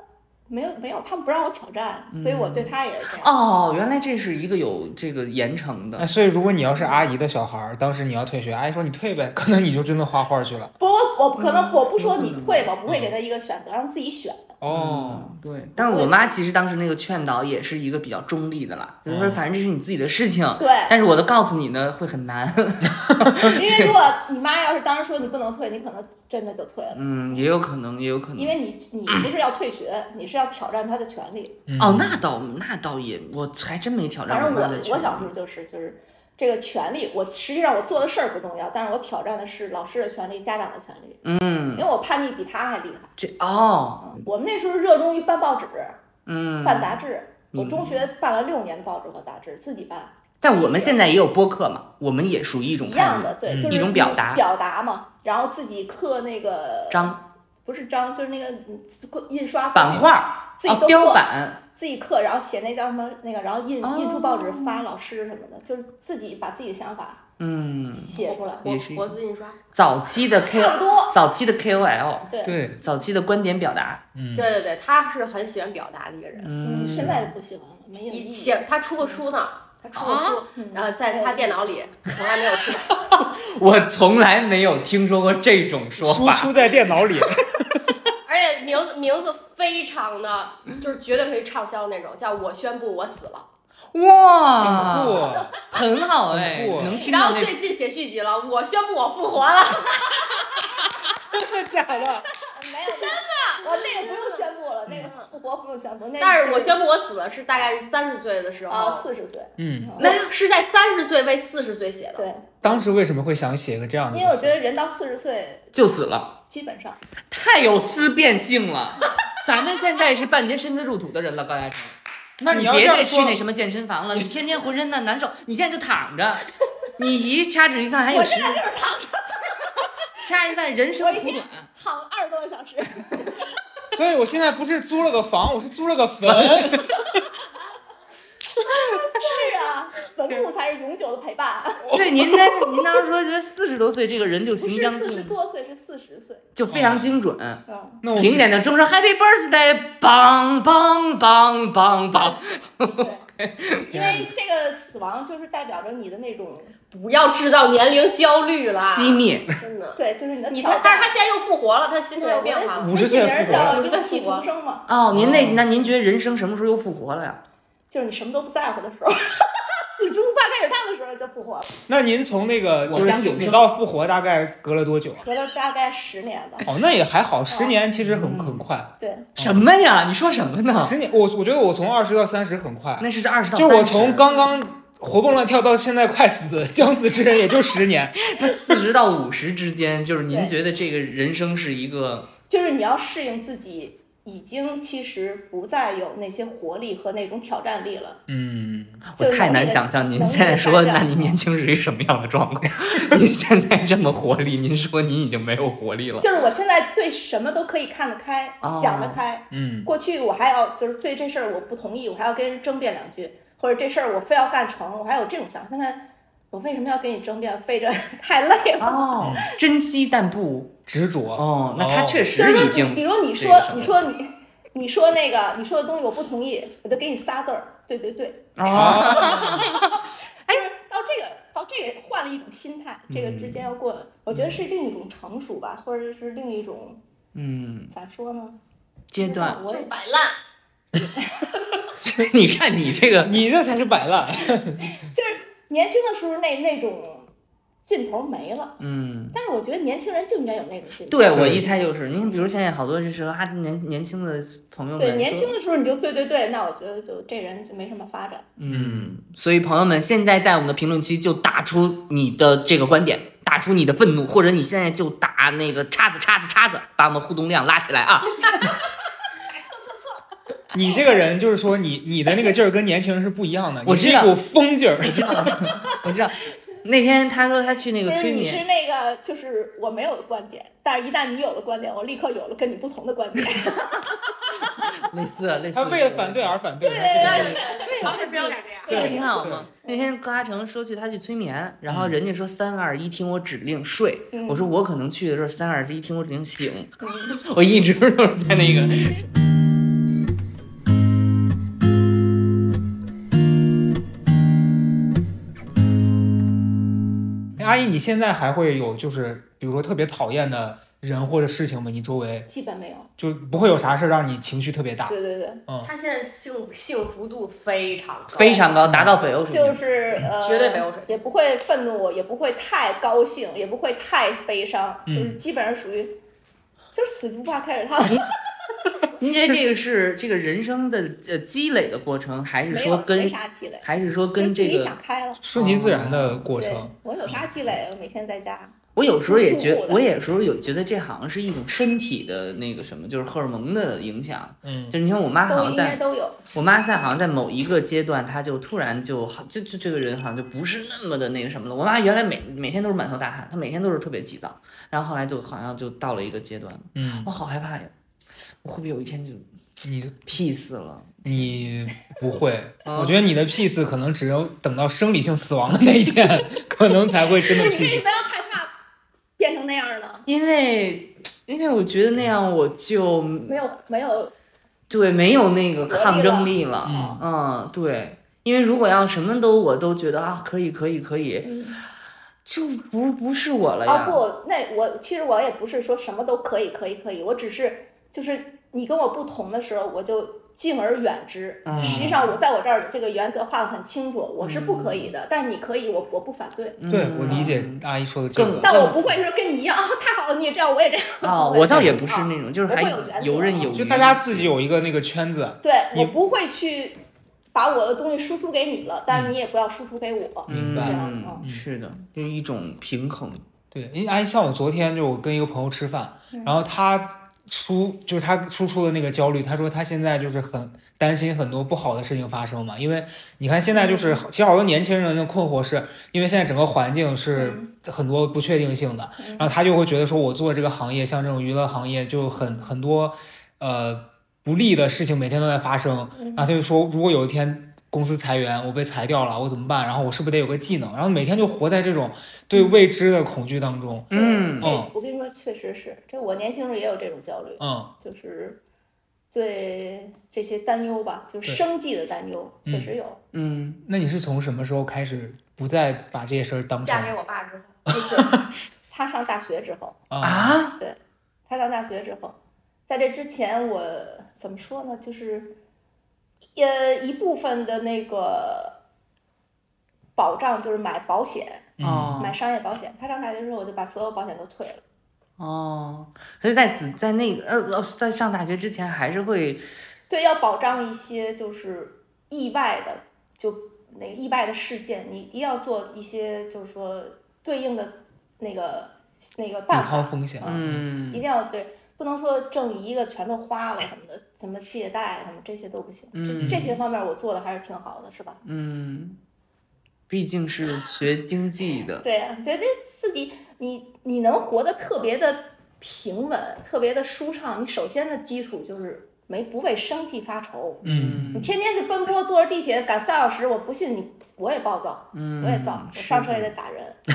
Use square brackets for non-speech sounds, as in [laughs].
没有没有，他们不让我挑战，嗯所以我对他也是这样。哦，原来这是一个有这个严惩哎，的，所以如果你要是阿姨的小孩儿，当时你要退学，阿姨说你退呗，可能你就真的画画去了。不，我可能我不说你嗯退吧，我不会给他一个选择，让自己选。哦，嗯，对。但是我妈其实当时那个劝导也是一个比较中立的啦，就是说哦反正这是你自己的事情， [laughs] 对，但是我都告诉你呢，会很难。 [laughs] 因为如果你妈要是当时说你不能退，你可能真的就退了，嗯，也有可能，也有可能因。为你你不是要退学，你是要挑战他的权利。嗯哦，那倒那倒也，我还真没挑战反正我我嗯妈的权我小时利候就是就是这个权利，我实际上我做的事儿不重要，但是我挑战的是老师的权利、家长的权利，因嗯，为我叛逆比他还厉害。这哦，嗯我们那时候热衷于办报纸，嗯，办杂志。嗯我中学办了六年报纸和杂志，自己办，但我们现在也有播客嘛，我们也属于一种一样叛逆的，对，嗯就是一种表达你表达嘛。然后自己刻那个章不是章，就是那个嗯印刷版，画自己啊都雕刻，版，自己刻，然后写那叫什么那个，然后印哦印出报纸发老师什么的，就是自己把自己的想法嗯，写出来，也是一国字印刷，早期的 K 差不多。早期的 KOL，对，嗯对，早期的观点表达，嗯，对对对，他是很喜欢表达的一个人。嗯，嗯，现在不喜欢了，没有意一义。写他出过书呢，他出过书，哦嗯然后在他电脑里从来没有出版。我从来没有听说过这种说输法，出在电脑 [laughs] 里。而且名字名字非常的，就是绝对可以畅销那种，叫我宣布我死了。哇，哇，很好哎，很酷啊能听然到后那最近写续集了，我宣布我复活了。真的假的？没有真的，我那个不用宣布了，那个不活不用宣布。那但是我哦宣宣布我死了是大概是三十岁的时候，啊，四十岁，嗯，嗯那是在三十岁为四十岁写的。对，当时为什么会想写个这样的？因为我觉得人到四十岁，就死了，基本上太有思辨性了。咱们现在是半截身子入土的人了，高亚成。那你你要这别样再去说，那什么健身房了，你天天浑身那难受，你现在就躺着， [laughs] 你一掐指一算还有我时现，在就是躺着掐指一算人生苦短。躺二十多个小时。所以我现在不是租了个房，我是租了 [laughs] 个坟。 [laughs] 是啊，文物才是永久的陪伴，对，您那您当时说觉得四十多岁这个人就不行是将四十就多岁，是四十岁。就非哦常精准。嗯，那我零点的钟声，Happy Birthday，梆梆梆梆梆。 [laughs] 对，因为这个死亡就是代表着你的那种，不要制造年龄焦虑啊了，熄灭，真的。对，就是你的你挑看，但战是他。现在又复活了，他心态又变化了。我的50岁那名复活叫了一个企图生嘛，哦，您哦那那您觉得人生什么时候又复活了哦呀？就是你什么都不在乎的时候， [laughs] 死猪大开始大的时候就复活了，那您从那个我就是将有死生到复活大概隔了多久啊？隔了大概十年吧。哦，那也还好，十年其实很很快。 [laughs] 对，什么呀？你说什么呢？十年，我我觉得我从二十到三十很啊快，啊那是二十到就我30从刚刚活蹦乱跳到现在快死，将死之人也就十年。那四十到五十之间，就是您对觉得这个人生是一个就是你要适应自己已经其实不再有那些活力和那种挑战力了。嗯，就我太有那难个想象您能现在力说，下那降您年轻时是什么样的状况？ [laughs] 您现在这么活力，您说您已经没有活力了。就是我现在对什么都可以看得开，哦想得开。嗯过去我还要就是对这事儿我不同意，我还要跟人争辩两句，或者这事儿我非要干成，我还有这种想。现在我为什么要跟你争辩？费这 [laughs] 太累了。哦，珍惜但不执着，哦，那他确就实是说已你经，比如你这说个什么你说你你说那个你说的东西我不同意，我就给你仨字儿，对对对。哦，就是到这个到这个换了一种心态，这个之间要嗯过，我觉得是另一种成熟吧，或者是另一种嗯，咋说呢？阶段，我就也摆烂。 [laughs] 你看你这个，你这才是摆烂。年轻的时候那那种劲头没了，嗯，但是我觉得年轻人就应该有那种劲头。 [laughs] 对我一开就是，您比如现在好多就是啊，年年轻的朋友们对，嗯说年轻的时候你就对对对，那我觉得就这人就没什么发展。嗯，所以朋友们，现在在我们的评论区就打出你的这个观点，打出你的愤怒，或者你现在就打那个叉子叉子叉子，把我们互动量拉起来啊！你这个人就是说你你的那个劲儿跟年轻人是不一样的，我你是知一道股疯劲儿。我知道那天他说他去那个就是催你是 [laughs] 眠，那个，就是我没有的观点，但是一旦你有了观点，我立刻有了跟你不同的观点。 [laughs] 类似类似，哎他为了反对而反对。对他这个对乔治不要敢这样。这对个挺好嘛那对。嗯天高阿成说去他去催眠，然后人家说三二一，听我指令睡。嗯我说我可能去的时候三二一，听我指令醒。 [laughs] 我一直都是在那个。嗯那阿姨，你现在还会有就是比如说特别讨厌的人或者事情吗？你周围基本没有。就不会有啥事儿让你情绪特别大？嗯对对啊对，他现在幸幸福度非常高，非常高，达到北欧水就平。 [laughs] 是呃，绝对没有水也不会愤怒，也不会太高兴，也不会太悲伤，就是嗯基本上属于就是死不怕开水烫。您觉得这个是这个人生的呃积累的过程，还是没说有没跟啥积累，还是说就是跟自这己想个？开了。顺其自然的过对程。，我有啥积累？我每天在家，我有时候也觉挺苦，的我有时候有觉得这好像是一种身体的那个什么，就是荷尔蒙的影响。嗯就是你看我妈好都像应在该都有。我妈在好像在某一个阶段，她就突然就好，就就这个人好像就不是那么的那个什么了。我妈原来每每天都是满头大汗，她每天都是特别急躁，然后后来就好像就到了一个阶段了，嗯，我好害怕呀，我会不会有一天就你 peace 了？你不会，嗯我觉得你的 peace 可能只有等到生理性死亡的那一天，可能才会真的你为什 peace。么要害怕变成那样呢？因为因为我觉得那样我就没有没有，对没有那个抗争力了，嗯嗯，对。因为如果要什么都我都觉得啊可以可以可以，嗯，就不不是我了呀。啊不，那我其实我也不是说什么都可以，可以，可以，我只是就是你跟我不同的时候，我就敬而远之。嗯实际上我在我这儿这个原则画的很清楚，我是不可以的，但是你可以，我我不反对。对嗯我理解阿姨说的这更个。但我不会说跟你一样啊，太好了，你也这样，我也这样。 [laughs] 哦，我我倒也不是啊那种，就是我还会有原则游刃有余。啊就大家自己有一个那个圈子，对你我不会去把我的东西输出给你了，但是你也不要输出给我。明白这样嗯嗯，是的，就是一种平衡。对，因为阿姨像我昨天就我跟一个朋友吃饭，然后他输就是他输出的那个焦虑，他说他现在就是很担心很多不好的事情发生嘛，因为你看现在就是其实好多年轻人的困惑是因为现在整个环境是很多不确定性的，然后他就会觉得说我做这个行业像这种娱乐行业就很很多呃不利的事情每天都在发生，然后他就说如果有一天。公司裁员，我被裁掉了，我怎么办？然后我是不是得有个技能？然后每天就活在这种对未知的恐惧当中。嗯这嗯我跟你说，确实是，这我年轻时候也有这种焦虑，嗯就是对这些担忧吧，就是对生计的担忧，确实有。嗯，那你是从什么时候开始不再把这些事儿当成嫁给我爸之后，就是他上大学之后，啊？啊，他上大学之后，在这之前我怎么说呢？就是，呃，一部分的那个保障就是买保险，嗯买哦商业保险。他上大学之后，我就把所有保险都退了。哦，所以在此在那个呃呃，在上大学之前还是会对，要保障一些就是意外的，就那个意外的事件，你一定要做一些就是说对应的那个那个抵办法，抗风险。一嗯定要对。不能说挣一个全都花了什么的，什么借贷什么这些都不行。嗯这这些方面我做的还是挺好的，是吧？嗯，毕竟是学经济的，对呀、觉得自己你你能活得特别的平稳，特别的舒畅，你首先的基础就是没不为生计发愁。嗯，你天天就奔波，坐着地铁赶三小时，我不信你，我也暴躁，嗯，我也躁，我是嗯上车的也得打人。